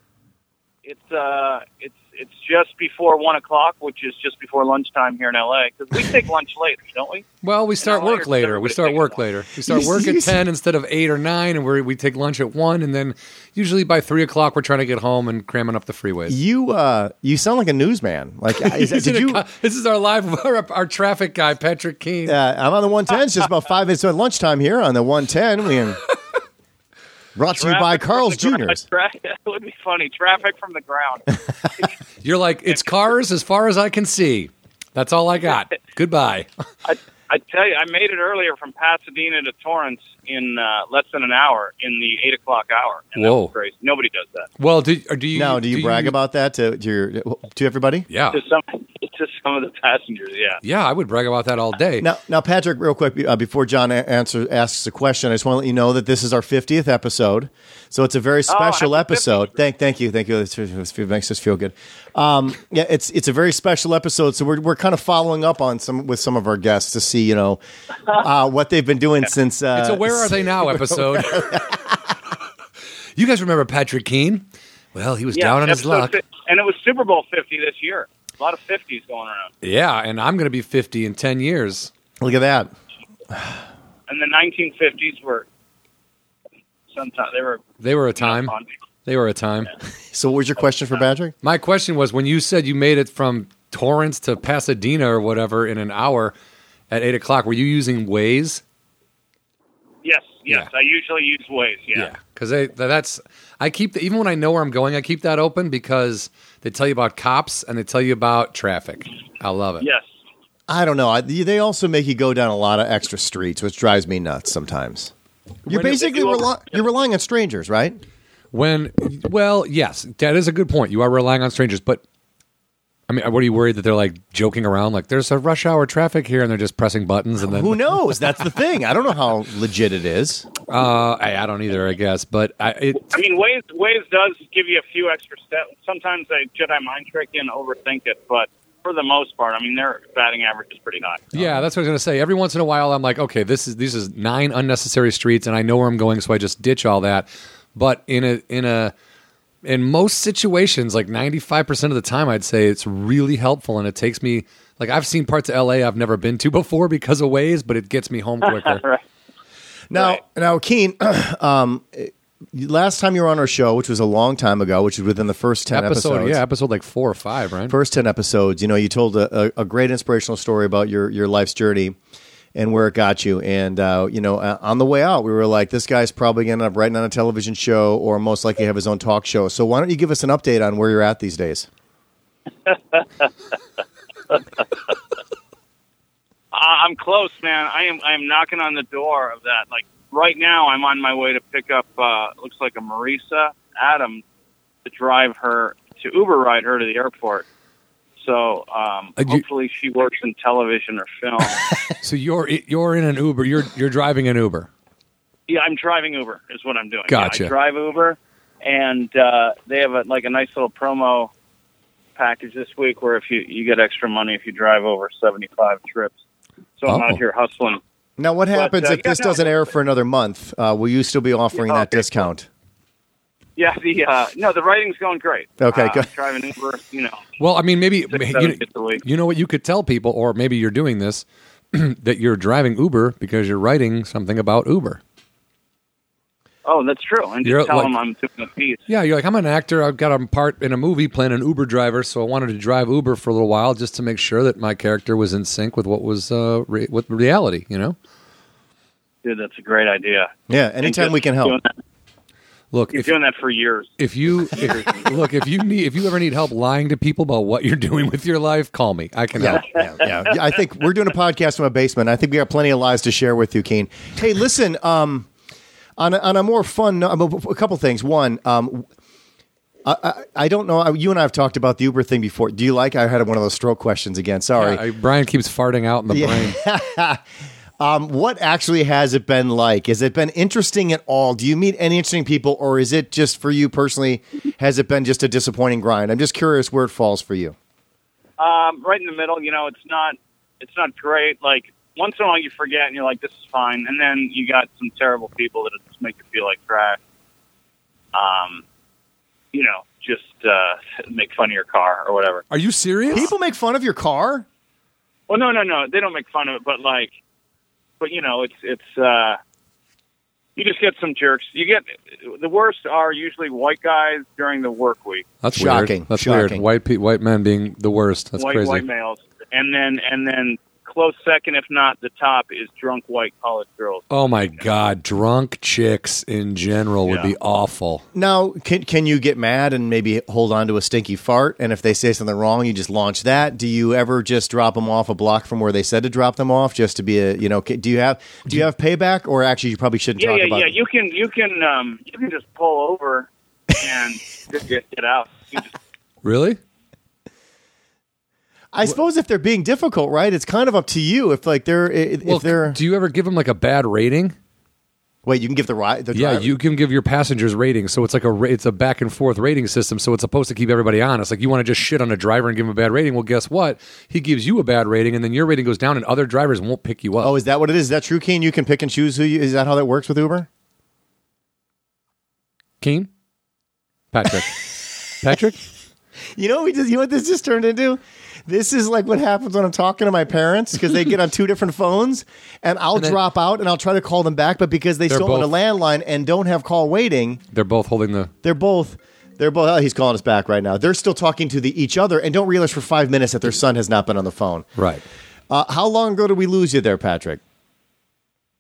It's uh, it's it's just before one o'clock, which is just before lunchtime here in LA. Because we take lunch later, don't we? Well, we start No, I work understand later. what We it start takes work a while. later. We start work at 10 instead of 8 or 9, and we're, we take lunch at 1, and then usually by 3 o'clock, we're trying to get home and cramming up the freeways. You uh, you sound like a newsman. Like, is, He's in did a you? co- this is our live, our, our traffic guy, Patrick Keene. Uh, I'm on the 110. It's just about five minutes at lunchtime here on the 110. We brought to you by Traffic from Carl's the ground. Jr.'s. Tra- that would be funny. Traffic from the ground. You're like, it's cars as far as I can see. That's all I got. Goodbye. I, I tell you, I made it earlier from Pasadena to Torrance in uh, less than an hour in the eight o'clock hour. And that Whoa. was crazy. Nobody does that. Well, do, or do you Now, do you brag about that to, to your to everybody? Yeah, To some, to some of the passengers, yeah. yeah, I would brag about that all day. Now, now, Patrick, real quick uh, before John a- answer, asks a question, I just want to let you know that this is our 50th episode, so it's a very special happy 50th. episode. Thank, thank you, thank you. It's- it's- It makes us feel good. Um, yeah, it's it's a very special episode, so we're we're kind of following up on some with some of our guests to see you know uh, what they've been doing since. Uh, It's a where are they now episode. you guys remember Patrick Keene? Well, he was down on his episode luck. fif- and it was Super Bowl 50 this year. A lot of 50s going around. Yeah, and I'm going to be 50 in 10 years. Look at that. And the 1950s were sometimes they were They were a time. on. They were a time. So, what was your question for Patrick? My question was when you said you made it from Torrance to Pasadena or whatever in an hour at eight o'clock, were you using Waze? Yes, yes. Yeah. I usually use Waze, yeah. Because that's, I keep, the, even when I know where I'm going, I keep that open because they tell you about cops and they tell you about traffic. I love it. Yes. I don't know. I, they also make you go down a lot of extra streets, which drives me nuts sometimes. You're When if they basically do over- rely, you're relying on strangers, right? When, well, yes, that is a good point. You are relying on strangers, but I mean, what are you worried that they're like joking around? Like there's a rush hour traffic here and they're just pressing buttons and then Who knows? That's the thing. I don't know how legit it is. Uh, I, I don't either, I guess. But I, it, I mean, Waze, Waze does give you a few extra steps. Sometimes I Jedi mind trick you and overthink it, but for the most part, I mean, their batting average is pretty high. yeah, Um, that's what I was gonna say. Every once in a while, I'm like, okay, this is these is nine unnecessary streets, and I know where I'm going, so I just ditch all that. But in a in a in most situations, like 95 percent of the time, I'd say it's really helpful, and it takes me like I've seen parts of LA I've never been to before because of ways, but it gets me home quicker. Right. Now, Right. now, Keen. um, last time you were on our show, which was a long time ago, which was within the first ten episode, episodes. yeah, episode like four or five, right? first ten episodes. You know, you told a, a, a great inspirational story about your your life's journey and where it got you. And uh, you know, uh, on the way out, we were like, this guy's probably going to end up writing on a television show, or most likely have his own talk show. So, why don't you give us an update on where you're at these days? I'm close, man. I am I am knocking on the door of that. Like right now, I'm on my way to pick up. Uh, looks like a Marisa Adams to drive her to Uber ride her to the airport. So um, Uh, you- hopefully she works in television or film. So you're you're in an Uber. You're you're driving an Uber. Yeah, I'm driving Uber is what I'm doing. Gotcha. Yeah, I drive Uber, and uh, they have a, like a nice little promo package this week where if you you get extra money if you drive over 75 trips. So I'm Oh. out here hustling. Now, what happens uh, if this yeah, no. doesn't air for another month? Uh, will you still be offering Yeah, that okay. discount? Yeah, the uh, no, the writing's going great. Okay, uh, good. Driving Uber, you know, Well, I mean, maybe six, you, seven days a week. you know what you could tell people, or maybe you're doing this that you're driving Uber because you're writing something about Uber. Oh, that's true. And You're just tell like- them I'm doing a piece. Yeah, you're like I'm an actor. I've got a part in a movie playing an Uber driver, so I wanted to drive Uber for a little while just to make sure that my character was in sync with what was uh, re- with reality. You know, Dude, that's a great idea. Yeah, And anytime just we can Doing help. that, look you're if doing that for years. if you if, look if you need if you ever need help lying to people about what you're doing with your life, call me. I can Yeah, help. yeah, yeah. Yeah, I think we're doing a podcast from a basement. I think we got plenty of lies to share with you, Keen. Hey, listen. Um, on a, on a more fun, um, a couple things. One, um, I, I I don't know. I- You and I have talked about the Uber thing before. Do you like? I had one of those stroke questions again. Sorry. I- Brian keeps farting out in the brain. Um, what actually has it been like? Has it been interesting at all? Do you meet any interesting people, or is it just for you personally? Has it been just a disappointing grind? I'm just curious where it falls for you. Um, right in the middle, you know, it's not it's not great. Like once in a while you forget and you're like, This is fine and then you got some terrible people that just make you feel like crap. Um you know, just uh make fun of your car or whatever. Are you serious? People make fun of your car. Well no no no, they don't make fun of it, but like but you know, it's it's uh you just get some jerks. You get the worst are usually white guys during the work week. That's Shocking. Weird. That's Shocking. weird. White pe- white men being the worst. That's white crazy. white males, and then and then close second, if not the top, is drunk white college girls. Oh my god, drunk chicks in general would Yeah. be awful. Now, can can you get mad and maybe hold on to a stinky fart? And if they say something wrong, you just launch that. Do you ever just drop them off a block from where they said to drop them off, just to be a you know? ca- Do you have do you have payback, or actually you probably shouldn't Yeah, talk yeah, about yeah. it? You can you can um you can just pull over and just get, get out. You just- Really? I suppose if they're being difficult, right? It's kind of up to you. If like they're if Well, they're do you ever give them like a bad rating? wait, you can give the ride. The Yeah, driver- you can give your passengers ratings, so it's like a ra- it's a back and forth rating system. So it's supposed to keep everybody honest. Like you want to just shit on a driver and give him a bad rating. Well, guess what? He gives you a bad rating, and then your rating goes down, and other drivers won't pick you up. Oh, is that what it is? Is that true, Keen? You can pick and choose who you is that how that works with Uber? Keen, Patrick, Patrick. You know, we just you know what this just turned into? This is like what happens when I'm talking to my parents because they get on two different phones and I'll then- drop out and I'll try to call them back, but because they They're still on a both- landline and don't have call waiting, They're both holding the. they're both they're both oh, he's calling us back right now. They're still talking to the each other and don't realize for five minutes that their son has not been on the phone. Right. Uh, how long ago did we lose you there, Patrick?